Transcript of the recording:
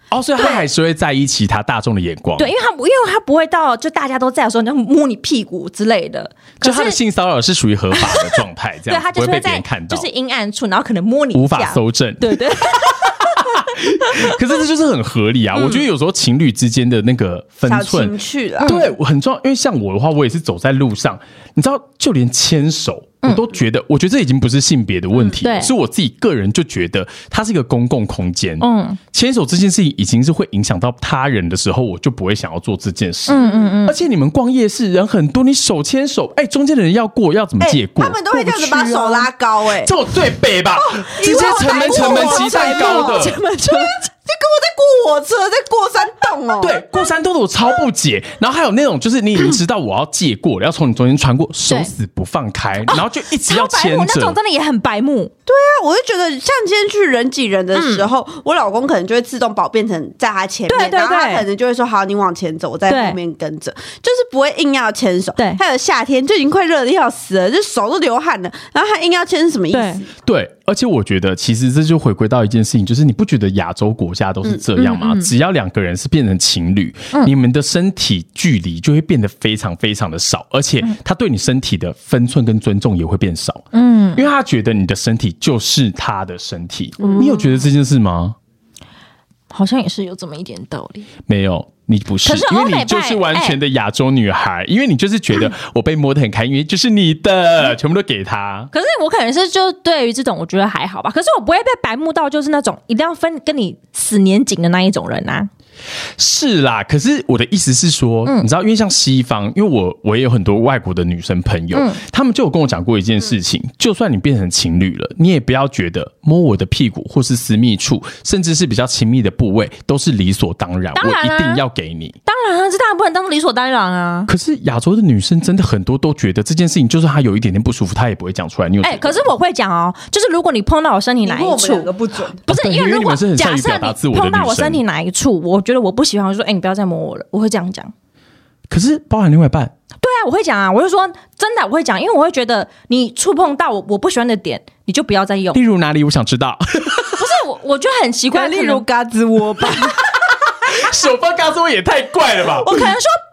哦，所以他还是会在意其他大众的眼光，对，，因为他因为他不会到就大家都在的时候，你就摸你屁股之类的。就可他的是性骚扰是属于合法的状态，这对样他不就是会被别在人看到，就是阴暗处，然后可能摸你无一法下搜证。对对， 可是这就是很合理啊！我觉得有时候情侣之间的那个分嗯小寸情，趣嗯啦。对，我很重要。因为像我的话，我也是走在路上，你知道，就连牵手，嗯我都觉得，我觉得这已经不是性别的问题，嗯对是我自己个人就觉得它是一个公共空间。嗯嗯，牵手这件事情已经是会影响到他人的时候，我就不会想要做这件事。嗯嗯嗯。而且你们逛夜市人很多，你手牵手，哎，中间的人要过要怎么哎借过？他们都会这样子把过不去啊手拉高哎、这我最北吧，直接以为我城门白城门目鸡蛋糕的， 这么就就跟我在过火车，在过山洞哦。对，过山洞的我超不解。然后还有那种就是你已经知道我要借过了，要从你中间穿过，手死不放开，然后就一直要哦超白牵目那种着。真的也很白目，啊，我就觉得像今天去人挤人的时候，我老公可能就会自动保变成在他前面，对对然后他对可能就会说好，你往前走，我在对后面跟着，就是不会硬要牵手。对还有夏天就已经快热的要死了，就手都流汗了，然后他硬要牵是什么意对思？对，而且我觉得其实这就回归到一件事情，就是你不觉得亚洲国家都是这样嗯吗？只要两个人是变成情侣，你们的身体距离就会变得非常非常的少，而且嗯他对你身体的分寸跟尊重也会变少。嗯，因为他觉得你的身体就是他的身体。嗯你有觉得这件事吗？好像也是有这么一点道理。没有，你不是，可是因欧为美你就是派哎完全的亚洲女孩，因为你就是觉得 我被摸得很开，因为就是你的，全部都给他。可是我可能是就对于这种，我觉得还好吧。可是我不会被白目到，就是那种一定要分跟你死年紧的那一种人啊。是啦，可是我的意思是说，嗯你知道，因为像西方，因为我我也有很多外国的女生朋友，嗯她们就有跟我讲过一件事情，就算你变成情侣了，你也不要觉得摸我的屁股或是私密处，甚至是比较亲密的部位都是理所当然，当然啊我一定要给你。当然啊，这当然不能当理所当然啊。可是亚洲的女生真的很多都觉得这件事情，就算她有一点点不舒服，她也不会讲出来。你有觉哎、得可是我会讲哦，就是如果你碰到我身体哪你问一我们处两，个不准，不是哦对因因为为如你果们是很善假于设表达自你我的碰到女我身生体哪一处，我觉得我不喜欢，我就说哎、你不要再摸我了，我会这样讲。可是包含另外一半，对啊，我会讲啊，我就说真的，我会讲，因为我会觉得你触碰到我我不喜欢的点，你就不要再用例。如哪里，我想知 道。不是我，我觉得 很奇怪，例可如能嘎吱窝 吧，手放嘎吱窝也太怪了吧我？可能说。